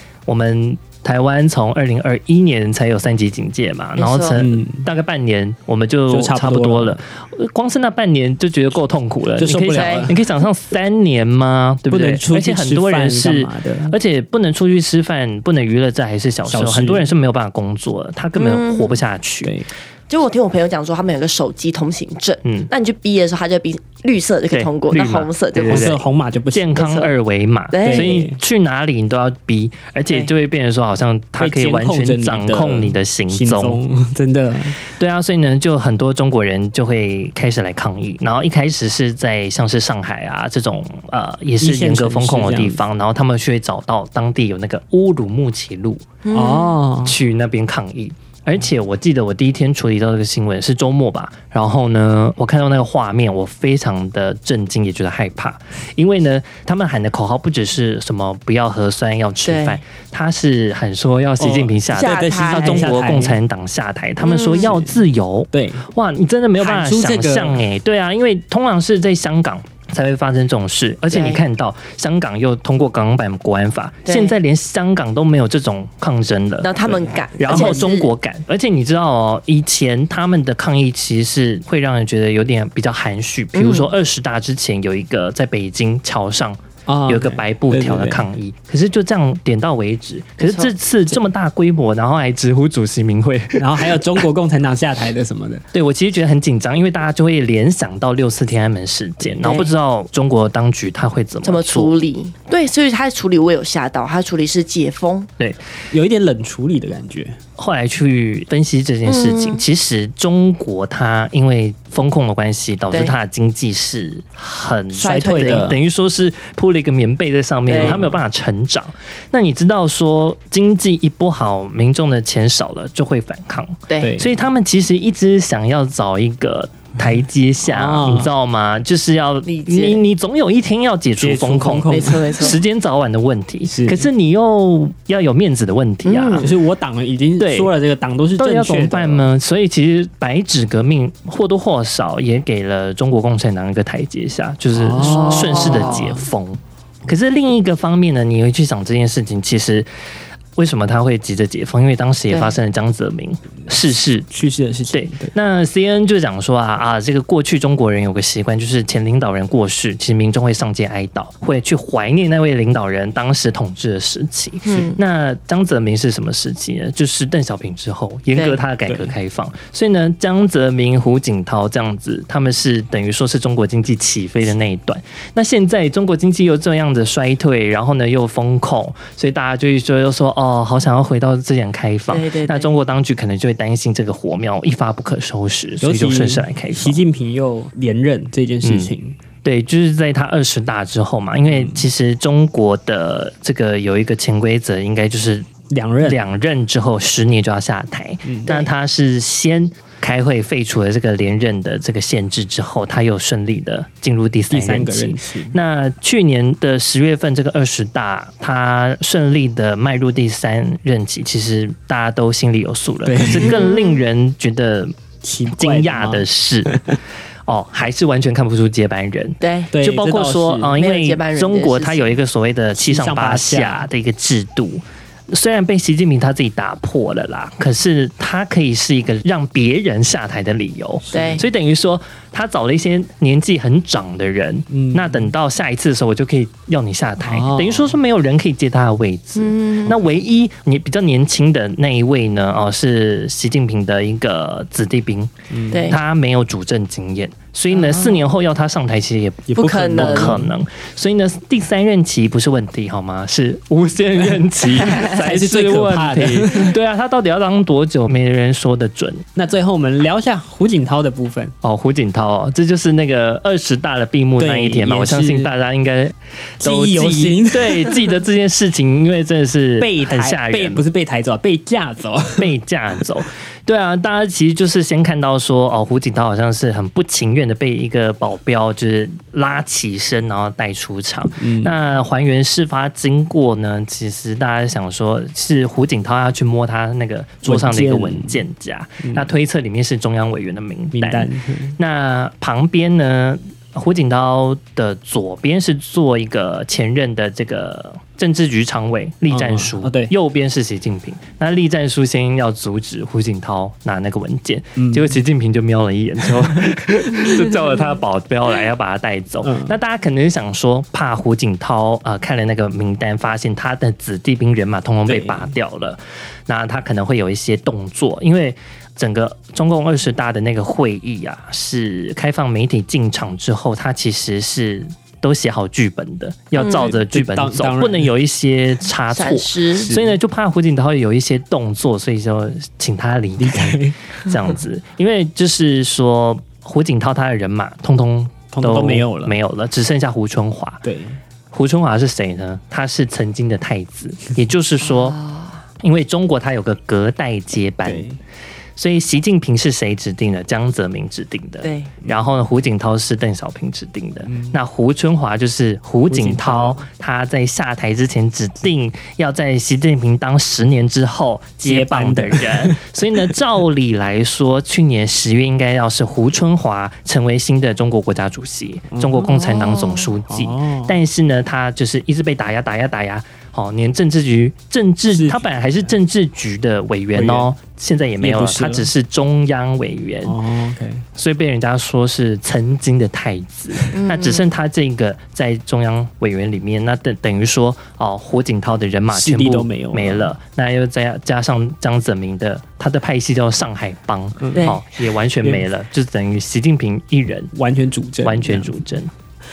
我们。台湾从二零二一年才有三级警戒嘛，没错然后成嗯大概半年，我们就就差差不不多多了了。呃光是那半年就觉得够痛苦了，就受不你可以了 想了你可以想象三年吗？对不对？能出而去且很吃多饭人干是嘛，的。而且不能出去吃饭，不能娱乐，这还是小时候，小事很多人是没有办法工作的，他根本嗯活不下去。对，就我听我朋友讲说，他们有个手机通行证，嗯那你去逼的时候，它就逼绿色就可以通过，对那绿码红色就对不红对行。色红马就不行健。康二维码，对所以去哪里你都要逼，而且就会变成说，好像他可以完全掌控你的行行踪。踪真的，对啊，所以呢，就很多中国人就会开始来抗议。然后一开始是在像是上海啊这种呃也一是线严格城风市控的这样地子方，然后他们去找到当地有那个乌鲁木齐路，哦，去那边抗议。而且我记得我第一天处理到这个新闻是周末吧，然后呢，我看到那个画面，我非常的震惊，也觉得害怕，因为呢，他们喊的口号不只是什么不要核酸、要吃饭对，哦他是喊说要习近平下下台，对对，台要下中国下共台产党下台，他们说要自由，嗯对哇，你真的没有办法喊出这想个象哎、对啊，因为通常是在香港。才会发生这种事，而且对你看到香港又通过港版国安法，对现在连香港都没有这种抗争了然。后他们敢，然而且后是中国敢，而且你知道哦，以前他们的抗议其实是会让人觉得有点比较含蓄，嗯比如说二十大之前有一个在北京桥上。啊有一个白布条的抗议，可是就这样点到为止。可没是错这次这么大规模，然后还直呼主席名 讳，然后还有中国共产党下台的什么的，对我其实觉得很紧张，因为大家就会联想到六四天安门事件，然后不知道中国当局他会怎么怎么做处理？对，所以他的处理我有吓到，他的处理是解封，对，有一点冷处理的感 觉。后来去分析这件事情，嗯其实中国它因为风控的关系，导致对它的经济是很衰退的等于说是铺了一个棉被在上面，对它没有办法成长。那你知道说经济一不好，民众的钱少了就会反抗，对，对所以他们其实一直想要找一个。台阶下，哦你知道吗？就是要理你解你总有一天要解除解除风控风，控没错没 错，时间早晚的问题。是嗯可是你又要有面子的问题啊，就是我党已经对说了，这个党都是到正底确的。要怎么办呢？所以其实白纸革命或多或少也给了中国共产党一个台阶下，就是哦顺势的解封。可是另一个方面呢，你会去想这件事情，其实。为什么他会急着解封，因为当时也对发生了江泽民逝世去世的事情对。，那 C N 就讲说啊啊，这个过去中国人有个习惯，就是前领导人过世，其实民众会上街哀悼，会去怀念那位领导人当时统治的时期。嗯那江泽民是什么时期呢？就是邓小平之后，严格他的改革对开放。所以呢，江泽民、胡锦涛这样子，他们是等于说是中国经济起飞的那一段。那现在中国经济又这样的衰退，然后呢又风控，所以大家就会说又说哦，好想要回到之前开放。对对对那中国当局可能就会担心这个火苗一发不可收拾，所尤以就其顺势来开习放。近平又连任这件事情，对，就是在他二十大之后嘛，因为其实中国的这个有一个潜规则，应该就是两任两任之后十年就要下台，嗯但他是先。开会废除了这个连任的这个限制之后，他又顺利的进入第三第三任个期任。期，那去年的十月份，这个二十大，他顺利的迈入第三任期，其实大家都心里有数了。对可是更令人觉得奇 怪惊讶吗的是，哦，还是完全看不出接班人。对对，就包括说这啊、倒呃是因没有接班为人中国这件事情它有一个所谓的七上八七上八下下的一个制度。虽然被习近平他自己打破了啦，可是他可以是一个让别人下台的理由。对所以等于说他找了一些年纪很长的人，嗯那等到下一次的时候，我就可以要你下台，哦等于说是没有人可以接他的位置。那唯一你比较年轻的那一位呢，哦，是习近平的一个子弟兵，对，他没有主政经验，所以呢，四年后要他上台，其实也也不可可能不可能。所以呢，第三任期不是问题好吗？是无限 任期才是最可问怕的题。 对啊，他到底要当多久，没人说得准。那最后我们聊一下胡锦涛的部分，哦，胡锦涛哦，这就是那个二十大的闭幕那一天嘛，对我相也信是大家应该都记忆犹记新对，记得这件事情，因为真 的是被很吓抬人，被不是被抬走，啊被架走， 被架走。对啊，大家其实就是先看到说，哦，胡锦涛好像是很不情愿的被一个保镖就是拉起身，然后带出场。嗯那还原事发经过呢，其实大家想说是胡锦涛要去摸他那个桌上的一个文件夹，那推测里面是中央委员的名嗯名单。单那旁边呢？胡锦涛的左边是做一个前任的这个政治局常委栗战书，哦哦对右边是习近平。那栗战书先要阻止胡锦涛拿那个文件，嗯结果习近平就瞄了一眼，之后 就叫了他的保镖来要把他带走。嗯那大家可能想说，怕胡锦涛啊、呃看了那个名单，发现他的子弟兵人马通通被对拔掉了，那他可能会有一些动作，因为。整个中共二十大的那个会议啊，是开放媒体进场之后，它其实是都写好剧本的，要照着剧本嗯当走当，然不能有一些差错闪。失，所以呢，就怕胡锦涛有一些动作，所以就请他离开这样子。因为就是说，胡锦涛他的人马通通通通都没有了没有了，只剩下胡春华。 对，胡春华是谁呢？他是曾经的太子，也就是说，因为中国它有个隔代接班，对所以习近平是谁指定的？江泽民指定的。对，然后呢，胡锦涛是邓小平指定的。那胡春华就是胡锦涛，他在下台之前指定要在习近平当十年之后接棒的人。所以呢， 照理来说，去年十月应该要是胡春华成为新的中国国家主席、中国共产党总书记。哦但是呢，他就是一直被打压、打压、打压。好，连政治局政治，是他本来还是政治局的委员委哦，现在也没有也了不，是他了只是中央委员。哦，OK，所以被人家说是曾经的太子。那只剩他这个在中央委员里面，那等等于说哦，胡锦涛的人马势全力部都没有了没了，那又再加上江泽民的他的派系叫上海帮，对哦，也完全没了，就等于习近平一人完全主政，完全主政。